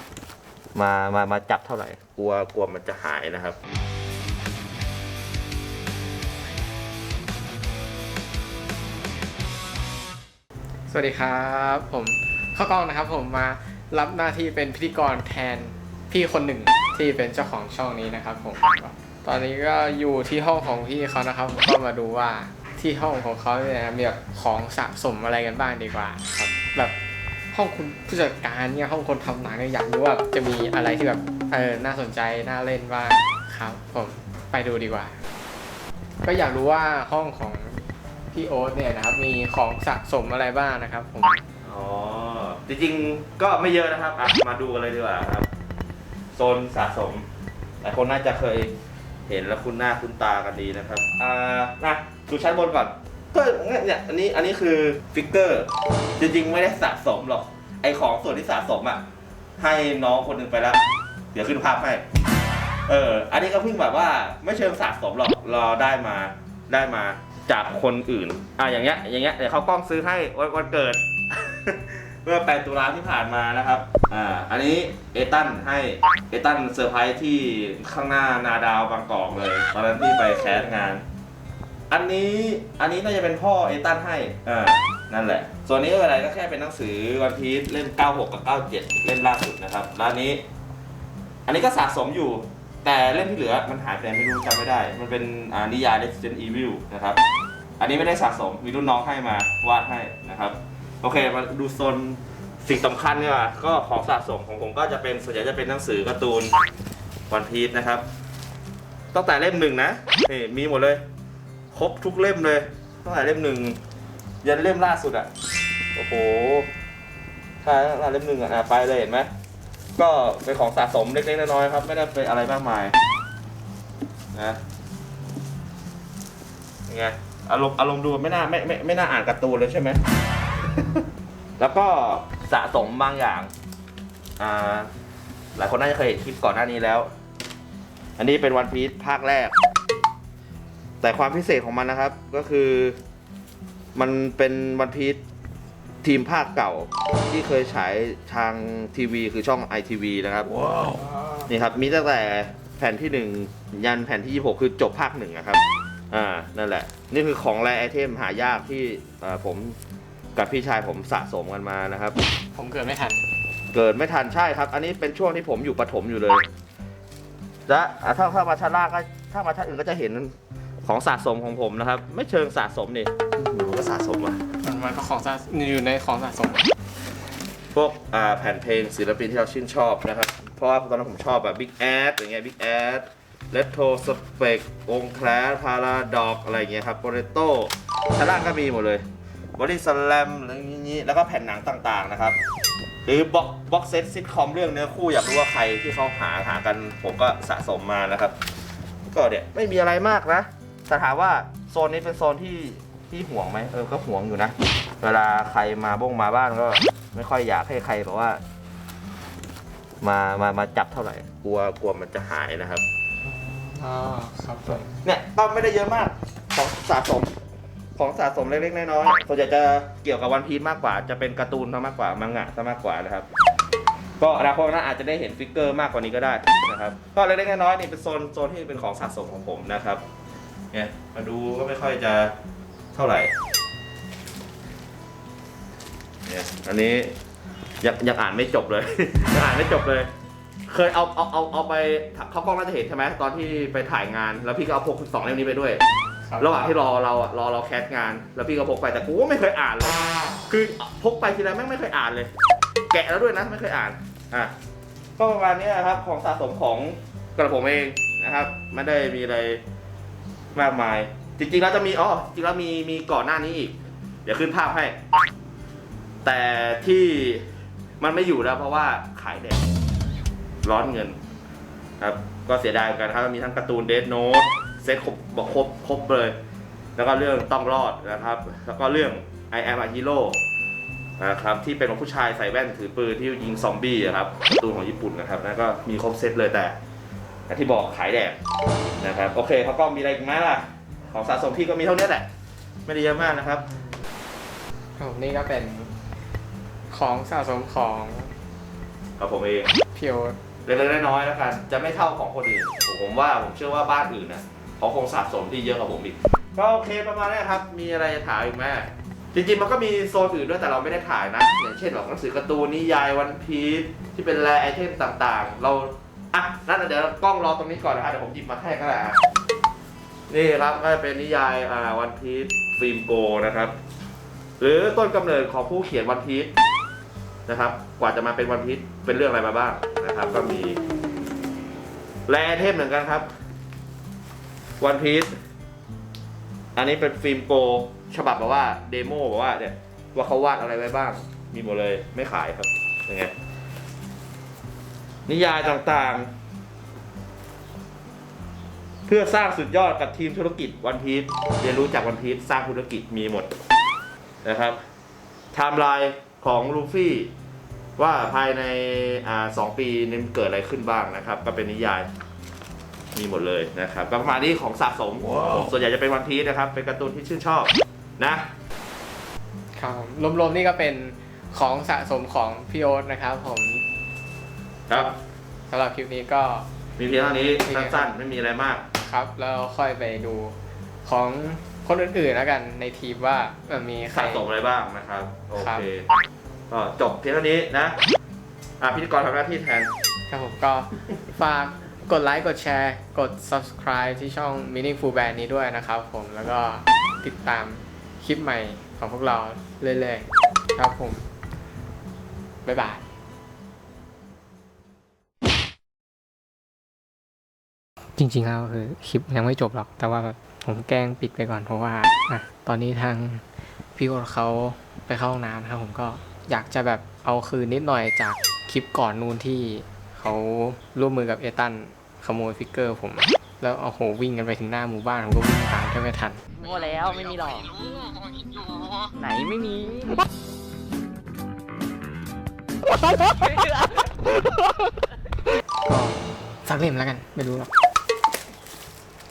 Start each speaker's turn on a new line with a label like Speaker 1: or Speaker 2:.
Speaker 1: มามามาจับเท่าไหร่ กลัวกลัวมันจะหายนะครับ
Speaker 2: สวัสดีครับผมข้ากล้องนะครับผมมารับหน้าที่เป็นพิธีกรแทนพี่คนหนึ่งที่เป็นเจ้าของช่องนี้นะครับผม ตอนนี้ก็อยู่ที่ห้องของพี่เขานะครับผมก็มาดูว่าที่ห้องของเขาเนี่ยมีแบบของสะสมอะไรกันบ้างดีกว่าครับ แบบห้องคุณผู้จัดการเนี่ยห้องคนทำหนังเนี่ยอยากรู้ว่าจะมีอะไรที่แบบเออน่าสนใจน่าเล่นบ้างครับผมไปดูดีกว่า ก็อยากรู้ว่าห้องของพี่โอ๊ตเนี่ยนะครับมีของสะสมอะไรบ้างนะครับผม
Speaker 1: อ๋อ จริงๆก็ไม่เยอะนะครับอะมาดูกันเลยดีกว่าครับ โซนสะสม หลายคนน่าจะเคย เห็นแล้วคุ้นหน้าคุ้นตากันดีนะครับ อ่านะดูชั้นบนก่อน ก็เนี่ยอันนี้อันนี้คือฟิกเกอร์ จริงๆ ไม่ได้สะสมหรอก ไอของส่วนที่สะสมอะ ให้น้องคนหนึ่งไปแล้ว เดี๋ยวขึ้นภาพให้ เออ อันนี้ก็เพิ่งแบบว่าไม่เชิงสะสมหรอกรอได้มาได้มาจากคนอื่น อะอย่างเงี้ย อย่างเงี้ย เดี๋ยวเขากล้องซื้อให้วันวันเกิด เมื่อ 8 ตุลาที่ผ่านมานะครับ อ่า อันนี้เอตันให้ เอตันเซอร์ไพรส์ที่ข้างหน้านาดาวบางกอกเลย ตอนนั้นที่ไปแคสงาน อันนี้ อันนี้น่าจะเป็นพ่อเอตันให้ อ่า นั่นแหละ ส่วนนี้ก็อะไรก็แค่เป็นหนังสือวันพีซเล่ม 96 กับ 97 เล่มล่าสุดนะครับ แล้วอันนี้ อันนี้ก็สะสมอยู่ แต่เล่มที่เหลือมันหายไปไหนไม่รู้จำไม่ได้ มันเป็นอ่านิยาย Resident Evil นะครับ อันนี้ไม่ได้สะสม มีรุ่นน้องให้มาวาดให้นะครับ โอเคมาดูโซนสิ่งสำคัญดีกว่าก็ของสะสมของผมก็จะเป็นส่วนใหญ่จะเป็นหนังสือการ์ตูนวันพี e นะครับตั้งแต่เล่มหนึ่งนะนี่มีหมดเลย ครบทุกเล่มเลยตั้งแต่เล่มหนึ่งยันเล่มล่าสุดอะโอ้โหถ้าตั้งแต่เล่มหนึ่งอะอะไปเลยเห็นไหมก็เป็นของสะสมเล็กๆน้อยๆครับไม่ได้เป็นอะไรมากมายนะยังไงอารมณ์อารมณ์ดูไม่น่าไม่ไม่ไม่น่าอ่านการ์ตูนเลยใช่ไหม แล้วก็สะสมบางอย่าง อ่า หลายคนน่าจะเคยเห็นคลิปก่อนหน้านี้แล้ว อันนี้เป็นวันพี e ภาคแรก แต่ความพิเศษของมันนะครับ ก็คือ มันเป็นวันพี e ทีมภาคเก่าที่เคยฉายทางทีวีคือช่อง ITV นะครับ นี่ครับ มีตั้งแต่แผ่นที่ 1 ยันแผ่นที่ 26 คือจบภาคหนึ่งนะครับ อ่า นั่นแหละ นี่คือของแรไอเทมหายากที่เอ่อผม กับพี่ชายผมสะสมกันมานะครับ
Speaker 2: ผมเกิดไม่ทัน
Speaker 1: เกิดไม่ทันใช่ครับ อันนี้เป็นช่วงที่ผมอยู่ประถมอยู่เลยและอะถ้าถ้ามาชั้นล่างก็ถ้ามาชั้นอื่นก็จะเห็นของสะสมของผมนะครับ ไม่เชิงสะสมนี่หนูก็สะสมอะ
Speaker 2: มันมันก็ของสะอยู่ในของสะสม
Speaker 1: พวกอ่าแผ่นเพลงศิลปินที่เราชื่นชอบนะครับ เพราะว่าตอนนั้นผมชอบแบบ Big Ad อย่างเงี้ย Big Ad Retro Spec วงแคลสพาราดอกอะไรอย่างเงี้ยครับโปเรโตชั้นล่างก็มีหมดเลย บอดี้สแลมอะไรอย่างงี้ แล้วก็แผ่นหนังต่างๆนะครับ หรือบ็อกบ็อกเซตซิทคอมเรื่องเนื้อคู่อยากรู้ว่าใครที่เขาหาหากันผมก็สะสมมานะครับ ก็เนี่ยไม่มีอะไรมากนะแต่ถามว่าโซนนี้เป็นโซนที่ที่ห่วงไหมเออก็ห่วงอยู่นะ เวลาใครมาบ้งมาบ้านก็ ไม่ค่อยอยากให้ใครแบบว่า มามามาจับเท่าไหร่กลัวกลัวมันจะหายนะครับ
Speaker 2: อ๋อครับผม
Speaker 1: เนี่ยก็ไม่ได้เยอะมากของสะสม ของสะสมเล็กๆน้อยๆส่วนใหญ่จะเกี่ยวกับวันพีชมากกว่า จะเป็นการ์ตูนซะมากกว่า มังงะซะมากกว่านะครับ ก็อนาคตน้าอาจจะได้เห็นฟิกเกอร์มากกว่านี้ก็ได้นะครับ ก็เล็กๆน้อยๆนี่เป็นโซนโซนที่เป็นของสะสมของผมนะครับ เนี่ยมาดูก็ไม่ค่อยจะเท่าไหร่ เนี่ยอันนี้ยังยังอ่านไม่จบเลย ยังอ่านไม่จบเลย เคยเอาเอาเอาเอาไปเข้ากล้องน่าจะเห็นใช่ไหมตอนที่ไปถ่ายงาน แล้วพี่ก็เอาพกสองเล่มนี้ไปด้วย
Speaker 2: คบ
Speaker 1: ระหว่างที่รอเราอะรอเราแคสงาน แล้วพี่ก็พกไปแต่กูก็ไม่เคยอ่านเลย คือพกไปทีไรแม่งไม่เคยอ่านเลย แกะแล้วด้วยนะไม่เคยอ่านอะก็ประมาณนี้นะครับของสะสมของกระผมเองนะครับ ไม่ได้มีอะไรมากมาย จริงๆแล้วจะมีอ๋อจริงๆแล้วมีมีก่อนหน้านี้อีก เดี๋ยวขึ้นภาพให้ แต่ที่มันไม่อยู่แล้วเพราะว่าขายแดดร้อนเงินครับ ก็เสียดายเหมือนกันครับมีทั้งการ์ตูนเดทโน e เซตครบบอกครบครบเลย แล้วก็เรื่องต้องรอดนะครับ แล้วก็เรื่อง I am a hero นะครับที่เป็นของผู้ชายใส่แว่นถือปืนที่ยิงซอมบี้อะครับการ์ตูนของญี่ปุ่นนะครับแล้วก็มีครบเซตเลยแต่อย่างที่บอกขายแดดนะครับโอเคเขาก็มีอะไรอีกไหมล่ะ ของสะสมพี่ก็มีเท่านี้แหละ ไม่ได้เยอะมากนะครับ
Speaker 2: ครับผมนี่ก็เป็นของสะสมของ
Speaker 1: กับผมเอง
Speaker 2: พี่โอ๊ต
Speaker 1: เล็กๆน้อยๆแล้วกัน จะไม่เท่าของคนอื่นผมผมว่าผมเชื่อว่าบ้านอื่นนะ เขาคงสะสมที่เยอะกว่าผมอีกก็โอเคประมาณนี้ครับ มีอะไรจะถามอีกไหมจริงๆมันก็มีโซนอื่นด้วยแต่เราไม่ได้ถ่ายนะ อย่างเช่นแบบหนังสือการ์ตูนนิยายวันพีซที่เป็นแรไอเทมต่างๆ เราอะนั่นเดี๋ยวกล้องรอตรงนี้ก่อนนะฮะเดี๋ยวผมหยิบมาให้ก็ได้ฮะนี่ครับก็จะเป็นนิยายอ่าวันพีซฟิล์มโกนะครับ หรือต้นกำเนิดของผู้เขียนวันพีซนะครับ กว่าจะมาเป็นวันพีซเป็นเรื่องอะไรมาบ้างนะครับ ก็มีแรไอเทมเหมือนกันครับ วันพีซอันนี้เป็นฟิล์มโกฉบับแบบว่าเดโมแบบว่าเนี่ยว่าเขาวาดอะไรไว้บ้าง มีหมดเลยไม่ขายครับยังไงนิยายต่างๆ เพื่อสร้างสุดยอดกับทีมธุรกิจวันพีชเรียนรู้จากวันพีชสร้างธุรกิจมีหมดนะครับไทม์ไลน์ของลูฟี่ว่าภายในอ่าสองปีนี้เกิดอะไรขึ้นบ้างนะครับ ก็เป็นนิยาย มีหมดเลยนะครับก็ประมาณนี้ของสะสม ส่วนใหญ่จะเป็นวันพีชนะครับ เป็นการ์ตูนที่ชื่นชอบนะ
Speaker 2: ครับผมรวมๆนี่ก็เป็นของสะสมของพี่โอ๊ตนะครับ ผม
Speaker 1: ครับ
Speaker 2: สำหรับคลิปนี้ก็
Speaker 1: มีเพียงเท่านี้
Speaker 2: มีเพียง
Speaker 1: สั้นๆไม่มีอะไรมาก
Speaker 2: ครับ แล้วค่อยไปดูของคนอื่นๆแล้วกันในทีมว่าเออมีใคร
Speaker 1: สะสมอะไรบ้างนะครับโอ
Speaker 2: ครับ
Speaker 1: เคก็จบเพียงเท่านี้นะอะพิธีกรทำหน้าที่แทน
Speaker 2: ครับผมก็ฝาก กดไลค์กดแชร์ กด subscribe ที่ช่อง Meaningful Band นี้ด้วยนะครับผมแล้วก็ติดตามคลิปใหม่ของพวกเราเรื่อยๆครับผม บ๊ายบายจริงๆแล้วคือคลิปยังไม่จบหรอก แต่ว่าแบบผมแกล้งปิดไปก่อนเพราะว่าอะตอนนี้ทางพี่โอเขาไปเข้าห้องน้ำนะครับผมก็อยากจะแบบเอาคืนนิดหน่อยจากคลิปก่อนนู้นที่ เขาร่วมมือกับเอตันขโมยฟิกเกอร์ผม แล้วเอาโหวิ่งกันไปถึงหน้าหมู่บ้านผมก็วิ่งตามแค่ไม่ทัน
Speaker 3: โง่แล้วไม่มีหรอกไหนไม่มี
Speaker 2: ก็สักเล่มแล้วกัน ไม่รู้หรอก